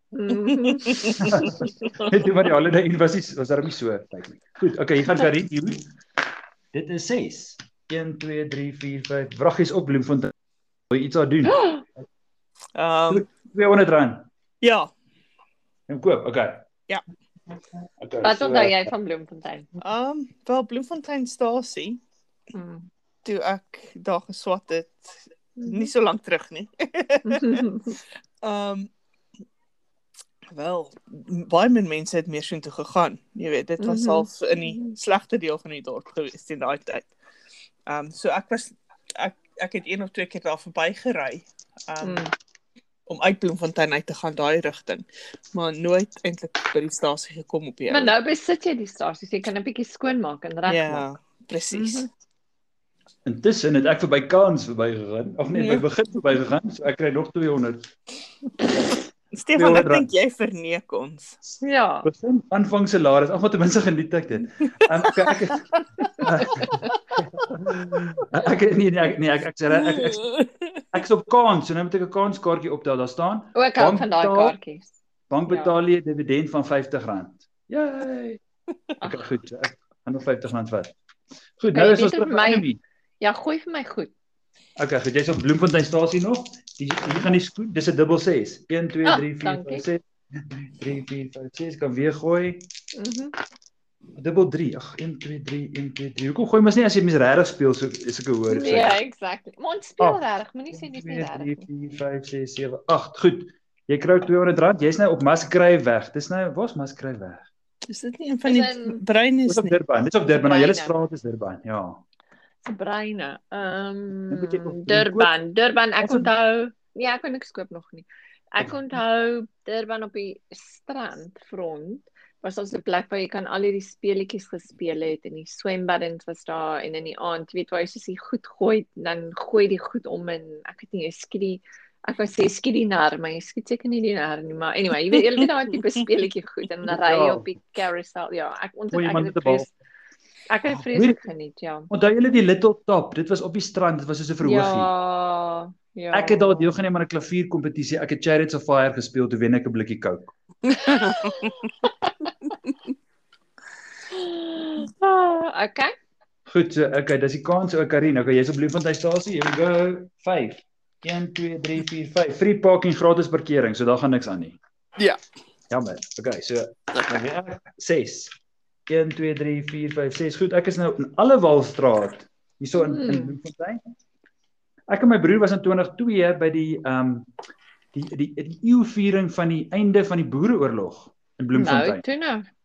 Nee. Mhm. Toe maar die Holiday Inn was nie was daar nie so ryk nie. Goed, okay, hier gaan Karin hier. Dit is 6. 1 2 3 4 5. Wraggies op Bloemfontein. Wil jy iets daar doen? Ehm um, R200 rand. ja, En koop. Okay. Ja. Okay. Wat onthou jy van Bloemfontein? ehm um, wel Bloemfonteinstasie Mm. toe ek daar geswat het, nie so lank terug nie. Ehm um, wel, m- baie min mense het meer soontoe gegaan. Jy weet, dit was Mhm. al in die slegte deel van die dorp gewees in daai tyd. Ehm um, so ek was ek ek het een of twee keer daar verby gery. Ehm um, Mm. mm. om uit Bloemfontein uit te gaan daai rigting, maar nooit eintlik by die stasie gekom op die Maar nou besit jy die stasies, jy kan 'n bietjie skoon maak en Ja, regmaak. yeah, presies. Mhm. Intussen het ek verby kans verbygegaan. Ag nee, Nee. by begin verbygegaan, so ek kry nog 200. Stefan, ek 200 rand. dink jy verneek ons. Ja. Begin aanvang salaris. Ag, maar ten minste geniet ek dit. Um, ek ek Ek nee nee, ek nee ek ek sê ek ek- ek- ek's op kans, so nou moet ek 'n kanskaartjie optel. Daar staan Ook hou van daai Bankbetaal. kaartjies. bank Ja. betaal jy 'n dividend van R50. Jay. Okay, goed. so Ek gaan nog R50 vat. Goed, Kan nou jy is ons dit op terug my- by Annelie. Ja, gooi vir my goed. Okay, goed. Jy's op Bloemfontein stasie nog. Die, hier gaan die skoen. Dis 'n dubbel 6. 1 2 Ah, 3 4 dankie. 5 6. 3 4 5 6 kan weer gooi. Mhm. Dubbel 3. Ag, 1 2 3 1 2 3. Hoekom gooi mens nie as jy mens regtig speel so is ek hoor. Nee, exactly. Maar ons speel Ah. reg, moenie sê dis nie reg 3 nie. 4 5 6 7 8. Goed. Jy kry R200. Jy's nou op Maskry weg. Dis nou waar's Maskry weg? Is dit nie een van Is die in- brein is Dis op nie? Durban. Dis op Durban. Nou julle Byna. straat is Durban. Ja. Se breine. Dan Nou moet jy ook- Ehm jy Durban, Durban ek Ons het- onthou. Nee, ek kon niks koop nog nie. Ek Ja. onthou Durban op die strandfront was ons 'n plek waar jy kan al hierdie speletjies gespeel het en die swembaddens was daar en in die aand, weet waar jy soos die goed gooi, dan gooi die goed om en ek weet nie, jy skiet die ek wou sê skiet die nar, maar jy skiet seker nie die nar nie, maar anyway, jy weet jy weet daai tipe speletjie goed en dan ry jy Ja. op die carousel. Ja, ek onthou Gooi ek iemand het met 'n dit bal. vrees- ek het dit Ah, vreeslik weet- geniet, ja. Onthou julle die Little Top? Dit was op die strand. Dit was soos 'n verhoogie. Ja, ja. Ek het daar deelgeneem aan 'n klavierkompetisie. Ek het Chariots of Fire gespeel toe wen ek 'n blikkie Coke. Ah, okay. Goed, so okay, dis die kans. Okay, Karin, okay, jy's op Bloemfontein stasie. Here we go. 5 1 2 3 4 5. Free parking, gratis parkering. So daar gaan niks aan nie. Ja. Jammer. Okay, so nou weer ek 6 1 2 3 4 5 6. Goed, ek is nou in Allewalstraat hierso in, in Hmm. Bloemfontein. Ek en my broer was in 2002 by die ehm um, die die die eeuviering van die einde van die Boereoorlog in Bloemfontein. Nou, toe nou.